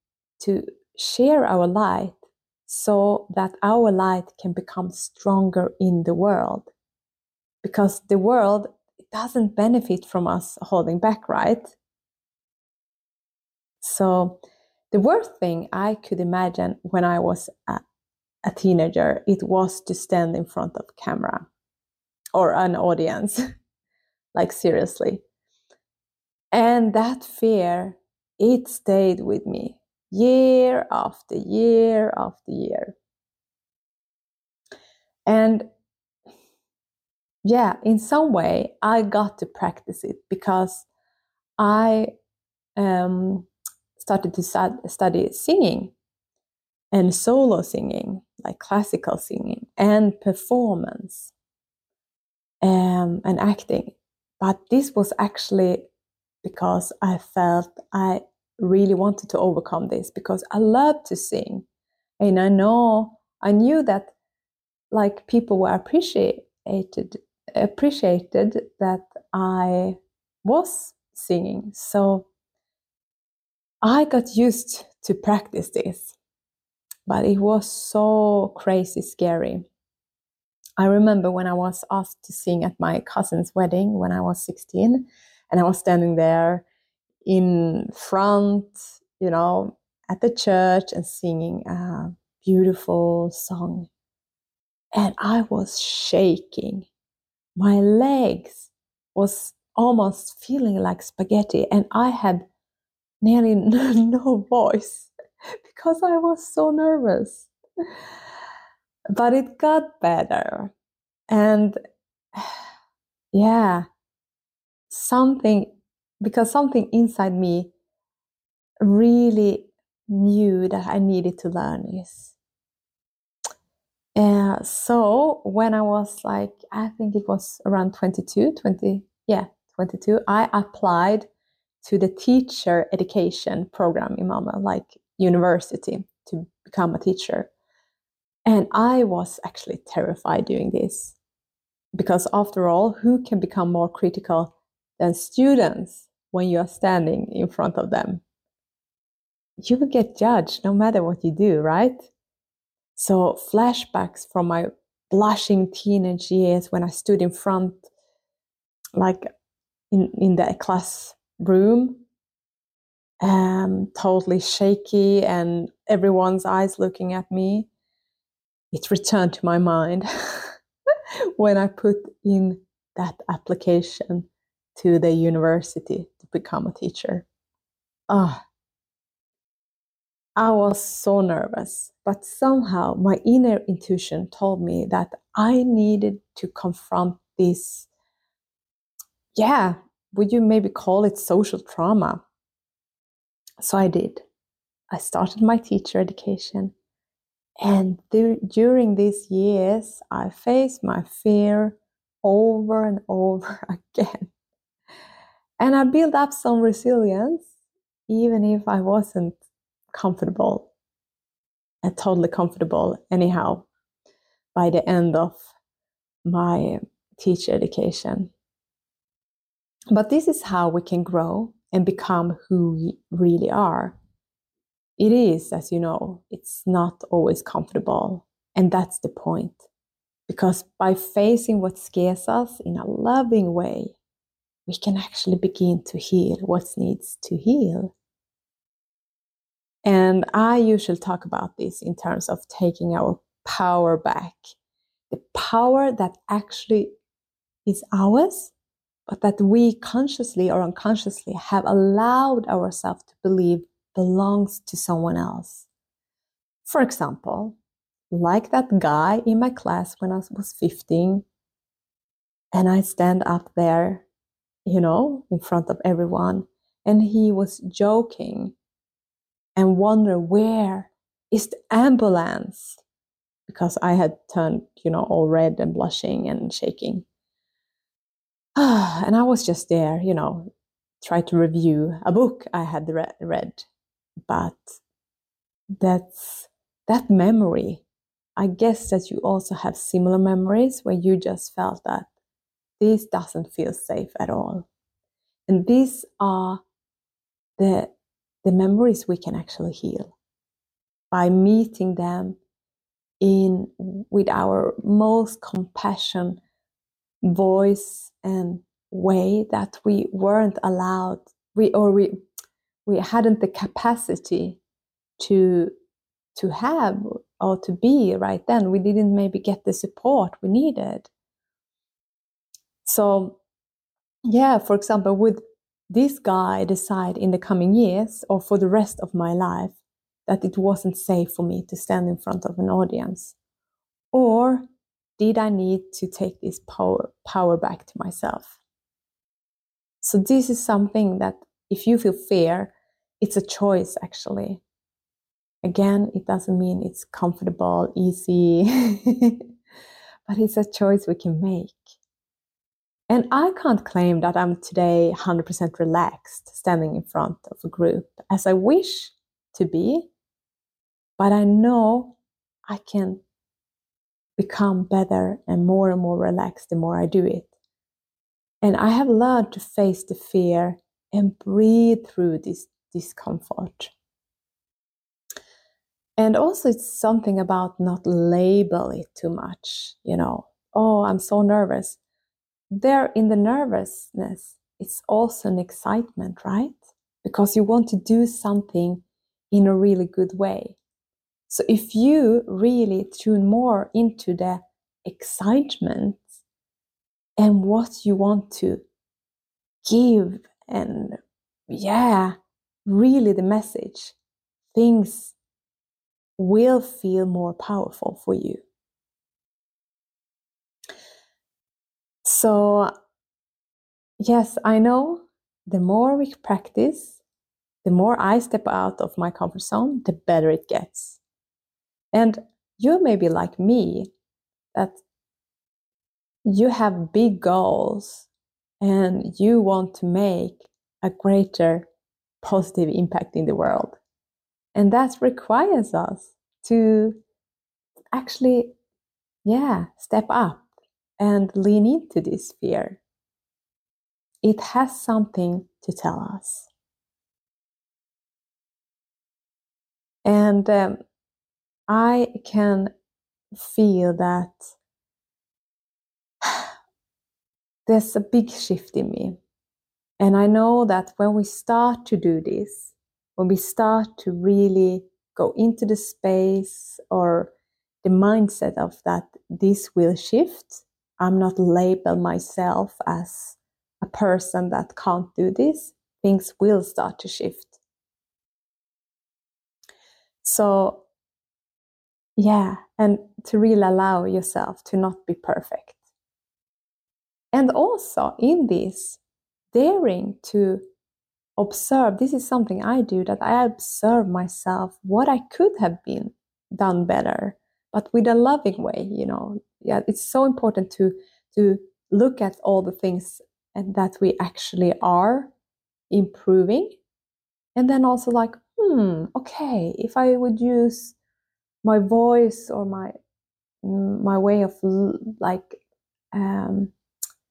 to share our light so that our light can become stronger in the world because the world doesn't benefit from us holding back, right? So, the worst thing I could imagine when I was a, a teenager, it was to stand in front of camera or an audience, like seriously. And that fear, it stayed with me year after year after year. And yeah, in some way, I got to practice it because I um, started to study singing and solo singing, like classical singing, and performance um, and acting. But this was actually because I felt I really wanted to overcome this because I love to sing. And I know, I knew that like people were appreciated appreciated that I was singing. So I got used to practice this, but it was so crazy scary. I remember when I was asked to sing at my cousin's wedding when I was 16, and I was standing there in front, you know, at the church and singing a beautiful song. And I was shaking. My legs was almost feeling like spaghetti, and I had nearly no voice because I was so nervous. But it got better. And yeah, something, because something inside me really knew that I needed to learn this. Uh, so when I was like, I think it was around 22, 20, yeah, 22, I applied to the teacher education program in Malmö, like university, to become a teacher. And I was actually terrified doing this because, after all, who can become more critical than students when you are standing in front of them? You will get judged no matter what you do, right? So, flashbacks from my blushing teenage years when I stood in front, like in, in the class room, um, totally shaky, and everyone's eyes looking at me. It returned to my mind when I put in that application to the university to become a teacher. Ah, oh, I was so nervous, but somehow my inner intuition told me that I needed to confront this, yeah, would you maybe call it social trauma? So I did. I started my teacher education. And th- during these years, I faced my fear over and over again. And I built up some resilience, even if I wasn't comfortable and totally comfortable, anyhow, by the end of my teacher education. But this is how we can grow and become who we really are. It is, as you know, it's not always comfortable. And that's the point. Because by facing what scares us in a loving way, we can actually begin to heal what needs to heal. And I usually talk about this in terms of taking our power back the power that actually is ours but that we consciously or unconsciously have allowed ourselves to believe belongs to someone else. For example, like that guy in my class when I was 15, and I stand up there, you know, in front of everyone, and he was joking and wonder where is the ambulance because I had turned, you know, all red and blushing and shaking. and I was just there, you know, try to review a book I had re- read. But that's that memory. I guess that you also have similar memories where you just felt that this doesn't feel safe at all. And these are the, the memories we can actually heal by meeting them in with our most compassion voice and way that we weren't allowed we or we we hadn't the capacity to to have or to be right then. We didn't maybe get the support we needed. So yeah for example would this guy decide in the coming years or for the rest of my life that it wasn't safe for me to stand in front of an audience? Or did i need to take this power power back to myself so this is something that if you feel fear it's a choice actually Again, it doesn't mean it's comfortable, easy, but it's a choice we can make. And I can't claim that I'm today 100% relaxed standing in front of a group as I wish to be, but I know I can become better and more and more relaxed the more I do it. And I have learned to face the fear and breathe through this discomfort. And also, it's something about not label it too much, you know. Oh, I'm so nervous. There, in the nervousness, it's also an excitement, right? Because you want to do something in a really good way. So, if you really tune more into the excitement and what you want to give, and yeah, really the message, things will feel more powerful for you. So, yes, I know the more we practice, the more I step out of my comfort zone, the better it gets. And you may be like me, that you have big goals and you want to make a greater positive impact in the world. And that requires us to actually, yeah, step up and lean into this fear. It has something to tell us. And um, I can feel that there's a big shift in me. And I know that when we start to do this, when we start to really go into the space or the mindset of that this will shift i'm not label myself as a person that can't do this things will start to shift so yeah and to really allow yourself to not be perfect and also in this daring to observe this is something i do that i observe myself what i could have been done better but with a loving way you know? Yeah it's so important to to look at all the things and that we actually are improving. And then also like hmm okay if i would use my voice or my my way of like um,